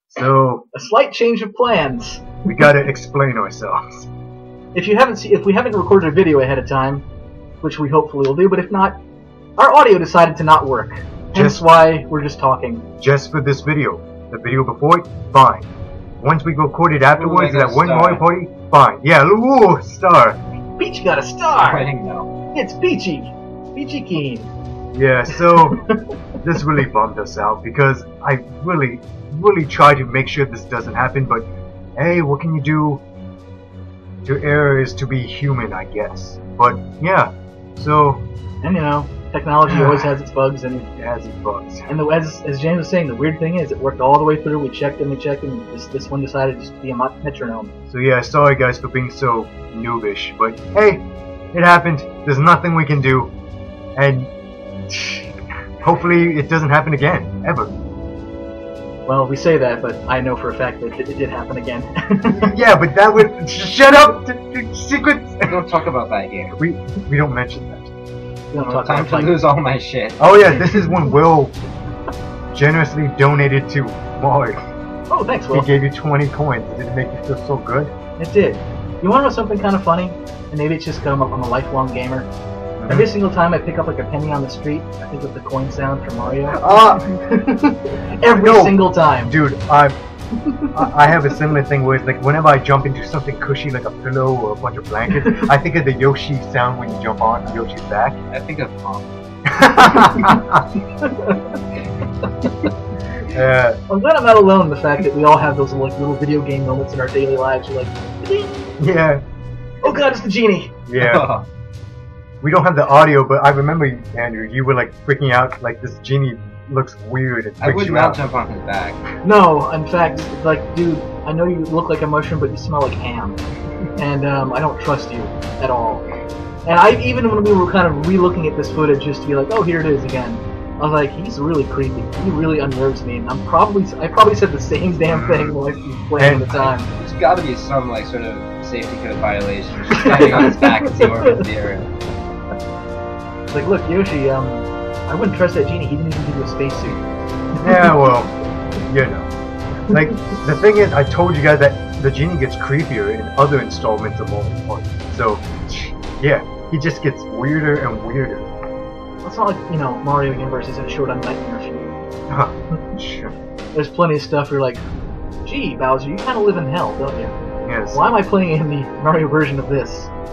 so a slight change of plans. we gotta explain ourselves. If you haven't seen, if we haven't recorded a video ahead of time, which we hopefully will do, but if not, our audio decided to not work. Hence Just- why we're just talking. Just for this video. The video before it, fine. Once we record it afterwards, Ooh, I got that a one star. Mario Party, fine. Yeah, ooh, star. Peachy got a I star. didn't know. It's Peachy. Peachy Keen. Yeah, so this really bummed us out because I really, really tried to make sure this doesn't happen, but hey, what can you do? To err is to be human, I guess. But yeah, so And you know, technology always has its bugs, and it has its bugs. and the, as as James was saying, the weird thing is, it worked all the way through. We checked and we checked, and this this one decided just to be a met- metronome. So yeah, sorry guys for being so noobish, but hey, it happened. There's nothing we can do, and hopefully it doesn't happen again, ever. Well, we say that, but I know for a fact that it, it did happen again. yeah, but that would shut up. t- t- Secrets. Don't talk about that here. We we don't mention that. we don't talk Time about to like, lose all my shit. Oh yeah, this is when Will generously donated to Mario. Oh, thanks, Will. He gave you 20 coins. Did it make you feel so good? It did. You want to know something kind of funny? And maybe it's just because I'm, a- I'm a lifelong gamer. Every single time I pick up like a penny on the street, I think of the coin sound from Mario. Ah, Every No. single time. dude, I I I have a similar thing where it's like whenever I jump into something cushy like a pillow or a bunch of blankets, I think of the Yoshi sound when you jump on Yoshi's back. I think of Pong. Yeah, I'm glad I'm not alone in the fact that we all have those like little video game moments in our daily lives. You're like, "Ding." yeah, oh god, it's the genie. yeah. We don't have the audio, but I remember Andrew, you were like freaking out, like this genie looks weird. It I would not out. jump on his back. No, in fact, like, dude, I know you look like a mushroom, but you smell like ham, and um, I don't trust you at all. And I even when we were kind of re-looking at this footage just to be like, oh, here it is again. I was like, he's really creepy. He really unnerves me, and I'm probably I probably said the same damn thing while I was playing at the time. There's got to be some like sort of safety code violation. Just standing on his back and see where the area. It's like, look, Yoshi, um, I wouldn't trust that genie. He didn't even give you a spacesuit. Yeah, well, you know. Like, the thing is, I told you guys that the genie gets creepier in other installments of Mario Party. So, yeah, he just gets weirder and weirder. It's not like you know Mario Universe isn't short on nightmare fuel. Huh. Sure. There's plenty of stuff where you're like, gee, Bowser, you kind of live in hell, don't you? Yes. Why am I playing in the Mario version of this?